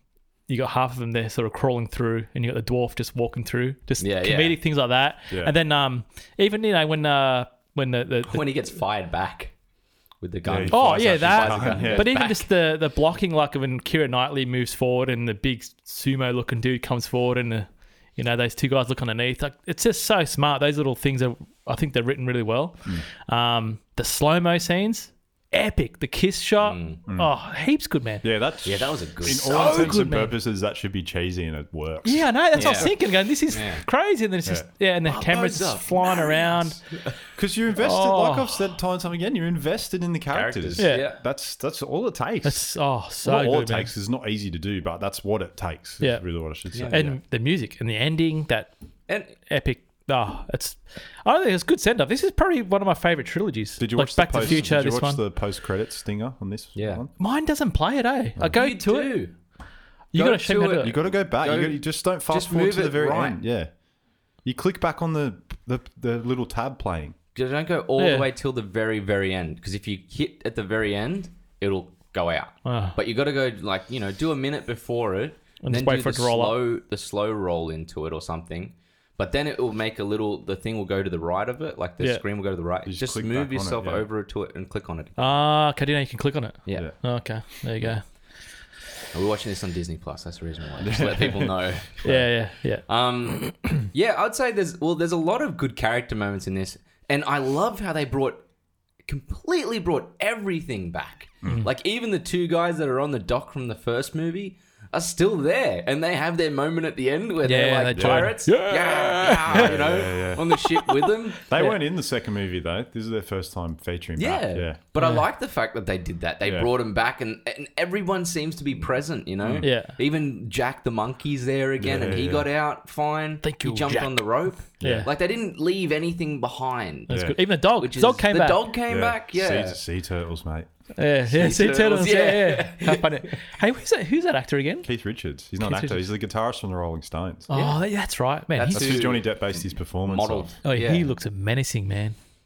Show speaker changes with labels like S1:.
S1: you got half of them there sort of crawling through, and you got the dwarf just walking through. Just
S2: Yeah, yeah.
S1: comedic things like that.
S3: Yeah.
S1: And then um, even you know when uh, when the, the, the
S2: When he gets fired back with the gun.
S3: Yeah, he
S1: Oh
S3: flies
S1: yeah,
S3: out,
S1: that.
S3: flies out, yeah.
S1: But even just the the blocking, like when Kira Knightley moves forward and the big sumo looking dude comes forward, and uh, you know those two guys look underneath. Like it's just so smart. Those little things are, I think they're written really well. Um, the slow mo scenes, epic. The kiss shot, oh heaps good, man. Yeah,
S3: Yeah, that's
S2: Yeah, that was a good.
S3: in all intents
S1: good,
S3: and
S1: man.
S3: purposes that should be cheesy and it works.
S1: I know. That's what I was
S2: Yeah.
S1: thinking. Going, this is
S2: Yeah.
S1: crazy. And then it's just yeah, and the cameras
S2: those are
S1: just flying around.
S3: because you're invested. Like
S1: Oh.
S3: I've said time and time again, you're invested in the characters.
S2: Characters, yeah. Yeah.
S3: that's that's all it takes.
S1: That's oh so
S3: not
S1: good,
S3: all it
S1: man.
S3: takes is not easy to do, but that's what it takes. is
S1: Yeah.
S3: really what I should say.
S1: And the music and the ending that
S2: And
S1: epic. Oh, it's. I don't think it's a good send off. This is probably one of my favorite trilogies.
S3: Did you
S1: like
S3: watch
S1: Back
S3: the post,
S1: to the Future?
S3: Did you
S1: This
S3: watch
S1: one.
S3: the post credits stinger on this
S2: Yeah.
S3: one?
S1: Mine doesn't play it, eh? I go
S2: you
S1: to it.
S2: do.
S1: You
S2: Go
S1: got to show me how
S2: to
S1: to
S2: it.
S1: do
S3: You
S1: it.
S3: got to go back.
S2: Go-
S3: you, got to, just don't fast
S2: just
S3: forward
S2: move
S3: to the
S2: it
S3: very
S2: right.
S3: end. Yeah, you click back on the the, the little tab playing.
S2: Just Don't go all
S1: Yeah.
S2: the way till the very, very end. Because if you hit at the very end, it'll go out.
S1: Ah.
S2: But you got to go like you know, do a minute before it,
S1: And just wait for it
S2: the
S1: to roll up.
S2: slow, the slow roll into it or something. But then it will make a little. The thing will go to the right of it, like the
S1: Yeah.
S2: screen will go to the right.
S3: You just
S2: Just,
S3: click back
S2: move
S3: on it,
S2: yourself
S3: yeah.
S2: over to it and click on it.
S1: Ah, okay, now you can click on it. Oh,
S2: Yeah,
S3: Yeah.
S1: Okay, there you go.
S2: And we're watching this on Disney Plus. That's the reason why. Just let people know.
S1: Yeah, yeah, yeah.
S2: Um, yeah, I'd say there's well, there's a lot of good character moments in this, and I love how they brought completely brought everything back.
S1: Mm.
S2: Like even the two guys that are on the dock from the first movie are still there, and they have their moment at the end where
S1: Yeah,
S2: they're like
S1: they do.
S2: pirates,
S1: Yeah.
S2: yeah, yeah, you know, on the ship with them.
S3: They weren't in the second movie though. This is their first time featuring.
S2: Yeah,
S3: Back. yeah.
S2: but I like the fact that they did that. They
S3: Yeah.
S2: brought him back, and, and everyone seems to be present. You know,
S1: Yeah.
S2: Even Jack the monkey's there again,
S3: Yeah,
S2: and he
S3: yeah.
S2: got out fine.
S1: Thank
S2: he
S1: you,
S2: jumped
S1: Jack.
S2: on the rope.
S1: Yeah.
S2: like they didn't leave anything behind.
S1: That's
S3: Yeah.
S1: good. Even the dog.
S2: Which
S1: the
S2: is
S1: dog came
S2: the
S1: back.
S2: dog came back. Yeah,
S3: Sea, sea turtles, mate.
S1: Yeah, yeah. Sea
S2: turtles,
S1: turtles. Yeah, yeah.
S2: yeah.
S1: How funny. Hey, who's that? Who's that actor again?
S3: Keith Richards. He's not
S1: Keith
S3: an actor.
S1: Richards.
S3: He's the guitarist from the Rolling Stones.
S1: Oh, that's right, man.
S2: That's
S1: he's,
S3: That's who
S2: Dude.
S3: Johnny Depp based his performance
S2: modeled.
S3: off.
S1: oh,
S2: yeah.
S1: he looks menacing, man.